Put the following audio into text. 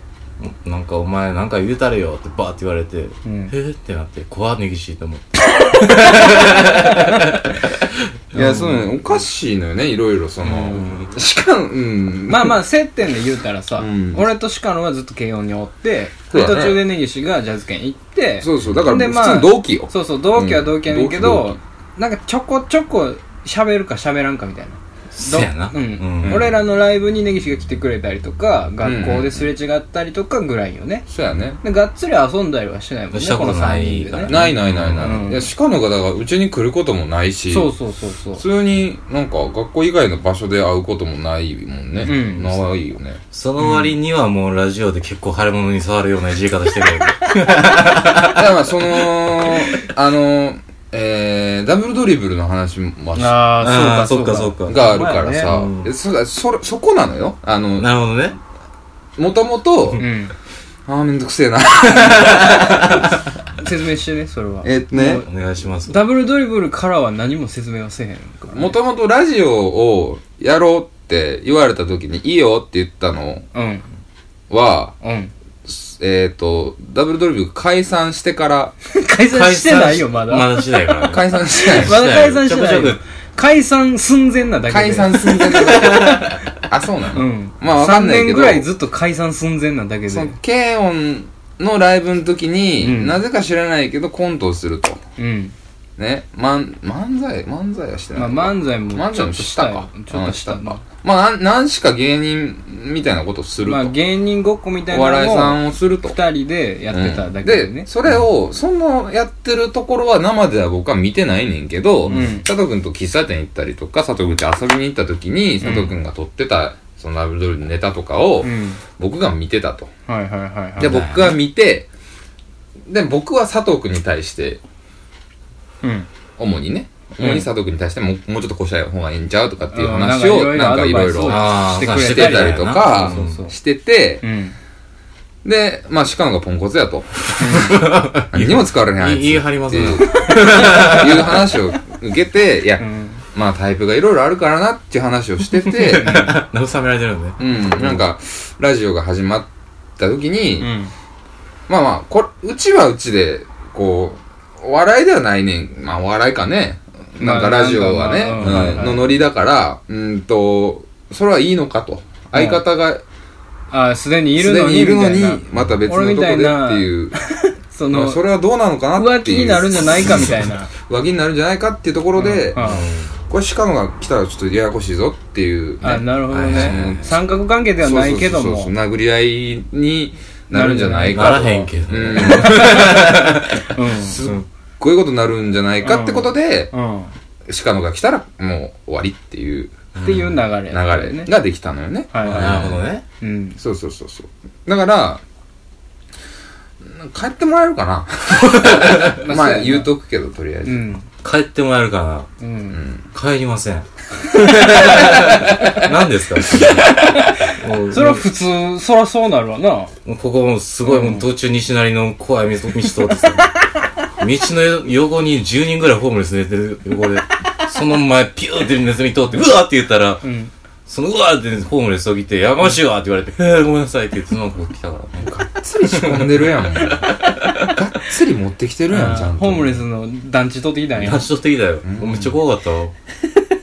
なんかお前なんか言うたれよってバーって言われて、んえーってなって怖っねぎしいと思っていや、そうね、おかしいのよね、いろいろ、その、しかも、うん。まあまあ接点で言うたらさ、うん俺と鹿野はずっと慶応におって、そうでだね途中で根岸がジャズ圏行ってそうそう、だから、で普まあ通の同期よ。そうそう同期は同期やねんけうんど同期、なんかちょこちょこ喋るか喋らんかみたいなそやなどうんうん俺らのライブに根岸が来てくれたりとか学校ですれ違ったりとかぐらいよね、そうやね。でがっつり遊んだりはしてないもんねしたここのと3ない人でからねないないないない。うんいや、しかもが、だから、うちに来ることもないし、そうそうそうそう普通になんか、学校以外の場所で会うこともないもんね。うんないよね。その割にはもうラジオで結構腫れ物に触るようないじり方してるよね だから、その、あの、えー、ダブルドリブルの話も、あーそうかそううかがあるからさ、お前ねえそそそこなのよあのなるほどねもともとうんあーめんどくせえな 説明してねそれはえっとねお願いしますダブルドリブルからは何も説明はせえへんからもともとラジオをやろうって言われた時にいいよって言ったのうんはうんえっ、とダブルドリブル解散してから解散してないよまだまだしてないからね解散してな いまだ解散してなちょいくちよょく解散寸前なだけで解散寸前 だあそうなの、うんまあわかんない3け年どぐらいずっと解散寸前なだけでそのケイオンのライブの時に、うんなぜか知らないけどコントをするとうんね、まん漫才漫才はしてまないあのか、漫才も漫ち才ょもっとししたたかよ。ちょっとしたうんままあ、なん何しか芸人みたいなことをすると。まあ芸人ごっこみたいお笑いさなのをんをすると。 2人でやってただけででねそれを、そのやってるところは生では僕は見てないねんけど、ん佐藤くんと喫茶店行ったりとか、佐藤くんち遊びに行った時に、佐藤くんが撮ってた、そのラブドリルのネタとかをう、ん僕が見てたと。はいはいはいはいで、僕が見て、で、僕は佐藤くんに対して、うん主にね、主に佐藤君に対してもう、もうちょっとこうした方がいいんちゃうとかっていううん話を、なかなんんかいいろろいいろろあしてあくれしててりたりとかそうそうそうしててう、んで、まあ、鹿野がポンコツやと。何にも使われへんあいつ。言い言い張りますねっていういう話を受けて、いや、まあ、タイプがいろいろあるからなっていう話をしてて、 慰められてるのねうん、なんか、ラジオが始まった時に、うんまあまあこ、うちはうちで、こう、お笑いではないねん。まあ、お笑いかね。なんかまあラジオはね、なんかまあうんうんのノリだから、うんと、それはいいのかと。相方が、ああすでにいするでのににいるのみにたいな、また別のとこでっていう。そまあのそれはどうなのかなっ浮て気いう。になるんじゃないかみたいな浮気になるんじゃないかっていうところで、これ、鹿野が来たらちょっとややこしいぞっていう、あね。なるほどはいね三角関係ではないけそうどそうもそうそう殴り合いになるんじゃないかなと。らへんけどうねんうんこういうことになるんじゃないかってことで、うん鹿野が来たらもう終わりっていうっていう流れ流れねができたのよね。はいはいなはるほどねいうんそうそうそうそう。だから、なんか帰ってもらえる かなまあ言うとくけど、とりあえうず。ん帰ってもらえるかなうん帰りませ ん何ですかもうそれは普通そらそうなるわなもうここもすごい、もう途中西成の怖い道道通 ってさ道の横に10人ぐらいホームレス寝てる横でその前ピューってネズミ通ってうわーって言ったら、んそのうわーってホームレスを来てやかましいわーって言われて、えー、ごめんなさいって言ってその子来たからねがっつり仕込んでるやん。もうがっつり持ってきてるやん、ちゃんと。ホームレス。スの団地取ってきたんや立ち取ってきたよ、もうめっちゃ怖かったわ